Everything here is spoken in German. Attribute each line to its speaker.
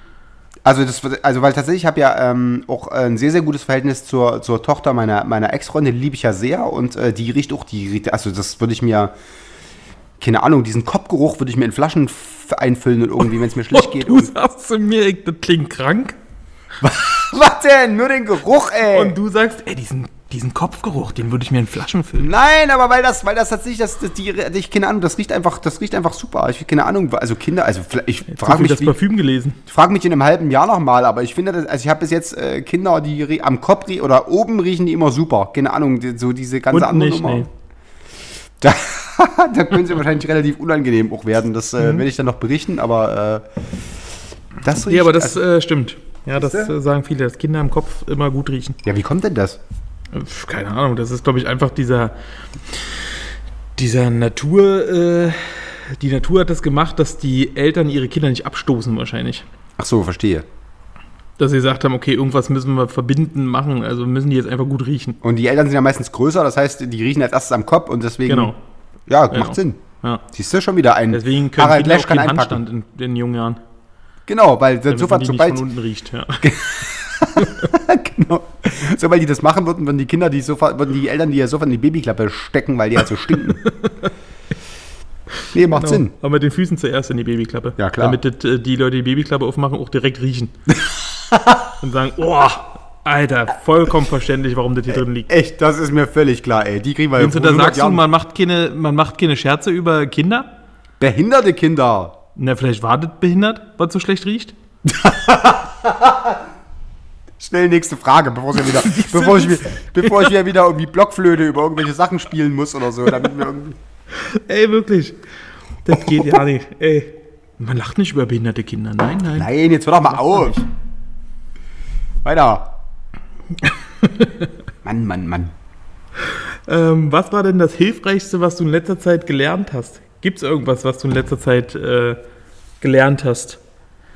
Speaker 1: Also, das, also weil tatsächlich, ich habe ja ähm, auch ein sehr, sehr gutes Verhältnis zur, zur Tochter meiner, meiner Ex-Freundin, die liebe ich ja sehr und äh, die riecht auch, die riecht, also das würde ich mir, keine Ahnung, diesen Kopfgeruch würde ich mir in Flaschen einfüllen und irgendwie, wenn es mir schlecht geht.
Speaker 2: du sagst zu mir, ich, das klingt krank.
Speaker 1: was denn? Nur den Geruch, ey!
Speaker 2: Und du sagst, ey, diesen, diesen Kopfgeruch, den würde ich mir in Flaschen füllen.
Speaker 1: Nein, aber weil das, weil das tatsächlich, das, das, die, ich keine Ahnung, das riecht einfach, das riecht einfach super. Ich keine Ahnung, also Kinder, also ich frage mich,
Speaker 2: das
Speaker 1: wie,
Speaker 2: Parfüm gelesen.
Speaker 1: Ich frage mich in einem halben Jahr nochmal, aber ich finde, das, also ich habe bis jetzt äh, Kinder, die am Kopf oder oben riechen die immer super. Keine Ahnung, die, so diese ganze
Speaker 2: Und
Speaker 1: andere
Speaker 2: nicht,
Speaker 1: Nummer.
Speaker 2: nee.
Speaker 1: Da, da können sie wahrscheinlich relativ unangenehm auch werden. Das äh,
Speaker 2: Mhm.
Speaker 1: werde ich dann noch berichten, aber äh, das riecht.
Speaker 2: Ja, aber das äh, stimmt. Ja, das äh, sagen viele, dass Kinder im Kopf immer gut riechen.
Speaker 1: ja, wie kommt denn das?
Speaker 2: Keine Ahnung, das ist, glaube ich, einfach dieser, dieser Natur, äh, die Natur hat das gemacht, dass die Eltern ihre Kinder nicht abstoßen wahrscheinlich.
Speaker 1: Ach so, verstehe.
Speaker 2: Dass sie gesagt haben, okay, irgendwas müssen wir verbinden, machen, also müssen die jetzt einfach gut riechen.
Speaker 1: Und die Eltern sind ja meistens größer, das heißt, die riechen als erstes am Kopf und deswegen.
Speaker 2: Genau.
Speaker 1: Ja, macht
Speaker 2: Genau.
Speaker 1: Sinn.
Speaker 2: Ja.
Speaker 1: Siehst du schon wieder ein.
Speaker 2: Deswegen können
Speaker 1: Harald Lesch kann einpacken.
Speaker 2: Handstand in, in jungen Jahren.
Speaker 1: Genau, weil
Speaker 2: Damit
Speaker 1: sofort, sobald,
Speaker 2: von unten riecht. Ja.
Speaker 1: genau. Sobald die das machen würden, würden die Kinder, die sofort, würden die Eltern die ja sofort in die Babyklappe stecken, weil die halt so stinken. nee, macht
Speaker 2: Genau.
Speaker 1: Sinn.
Speaker 2: Aber mit den Füßen zuerst in die Babyklappe.
Speaker 1: Ja, klar.
Speaker 2: Damit äh, die Leute, die Babyklappe aufmachen, auch direkt riechen. Und sagen, oh, Alter, vollkommen verständlich, warum das hier drin liegt.
Speaker 1: Echt, das ist mir völlig klar, ey. Die kriegen wir
Speaker 2: Vincent, da
Speaker 1: 100
Speaker 2: sagst du,
Speaker 1: Jahren.
Speaker 2: man macht, keine, man macht keine Scherze über Kinder?
Speaker 1: Behinderte Kinder.
Speaker 2: Na, vielleicht war das behindert, weil es so schlecht riecht?
Speaker 1: Schnell nächste Frage, bevor, ich wieder, bevor, ich, bevor ich mir wieder irgendwie Blockflöte über irgendwelche Sachen spielen muss oder so. Damit wir irgendwie
Speaker 2: Ey, wirklich. Das geht ja nicht. Ey. Man lacht nicht über behinderte Kinder. Nein, nein.
Speaker 1: Nein, jetzt hör doch mal auf. Weiter. Mann, Mann, Mann.
Speaker 2: Ähm, was war denn das Hilfreichste, was du in letzter Zeit gelernt hast? Gibt es irgendwas, was du in letzter Zeit äh, gelernt hast?